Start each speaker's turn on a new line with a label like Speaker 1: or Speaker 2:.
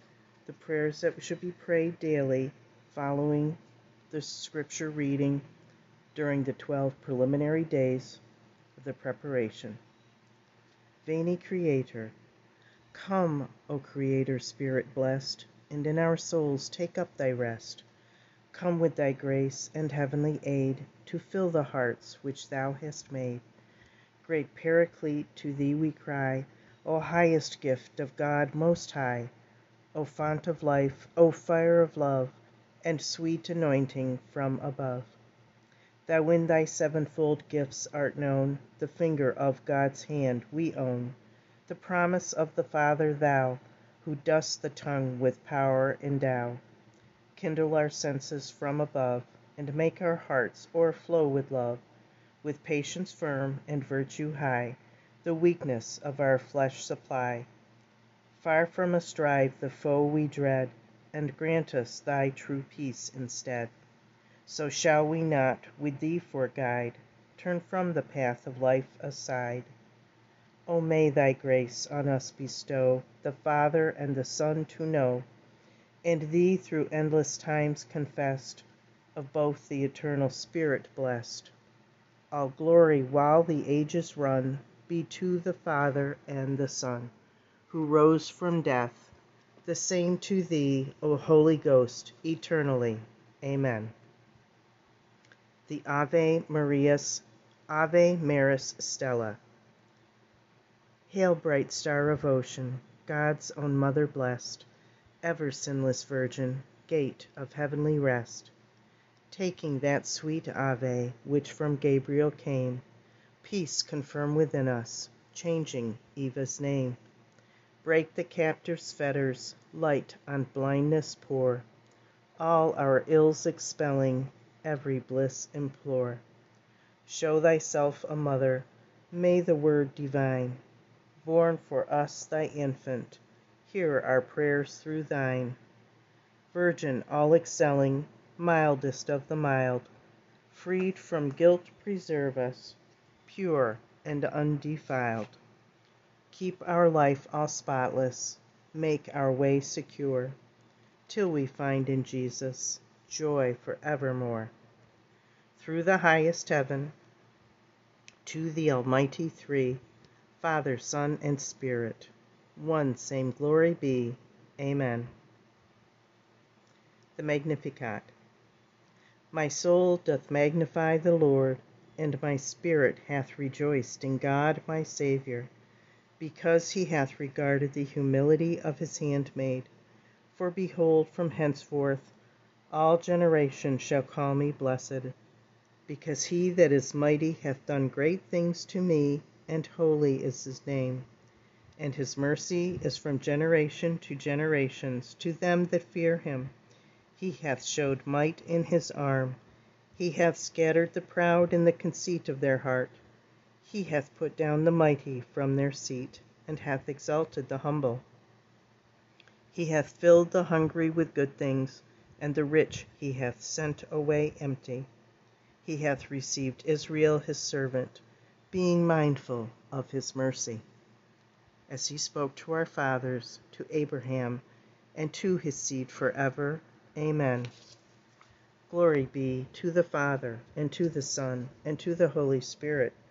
Speaker 1: the prayers that should be prayed daily following the scripture reading during the 12 preliminary days of the preparation. Veni Creator, come, O Creator Spirit blessed, and in our souls take up thy rest. Come with thy grace and heavenly aid to fill the hearts which thou hast made. Great Paraclete, to thee we cry, O highest gift of God most high, O fount of life, O fire of love, and sweet anointing from above. Thou in thy sevenfold gifts art known, the finger of God's hand we own, the promise of the Father thou, who dost the tongue with power endow. Kindle our senses from above, and make our hearts o'erflow with love, with patience firm and virtue high, the weakness of our flesh supply. Far from us drive the foe we dread, and grant us thy true peace instead. So shall we not, with thee for guide, turn from the path of life aside. O may thy grace on us bestow the Father and the Son to know, and thee through endless times confessed, of both the eternal Spirit blessed. All glory while the ages run be to the Father and the Son, who rose from death, the same to thee, O Holy Ghost, eternally. Amen the Ave Marias, Ave Maris Stella. Hail, bright star of ocean, God's own mother blessed, ever sinless virgin, gate of heavenly rest. Taking that sweet Ave which from Gabriel came, peace confirm within us, changing Eva's name. Break the captive's fetters, light on blindness pour, all our ills expelling, every bliss implore. Show thyself a mother, may the Word divine, Born for us thy infant, hear our prayers through thine. Virgin all excelling, mildest of the mild, Freed from guilt preserve us, pure and undefiled. Keep our life all spotless, make our way secure, Till we find in Jesus joy for evermore. Through the highest heaven, to the Almighty Three, Father, Son, and Spirit, one same glory be. Amen. The Magnificat. My soul doth magnify the Lord, and my spirit hath rejoiced in God my Saviour, because he hath regarded the humility of his handmaid. For behold, from henceforth all generations shall call me blessed, because he that is mighty hath done great things to me, and holy is his name. And his mercy is from generation to generations to them that fear him. He hath showed might in his arm. He hath scattered the proud in the conceit of their heart. He hath put down the mighty from their seat, and hath exalted the humble. He hath filled the hungry with good things and the rich he hath sent away empty. He hath received Israel his servant, being mindful of his mercy, as he spoke to our fathers, to Abraham, and to his seed forever. Amen. Glory be to the Father, and to the Son, and to the Holy Spirit,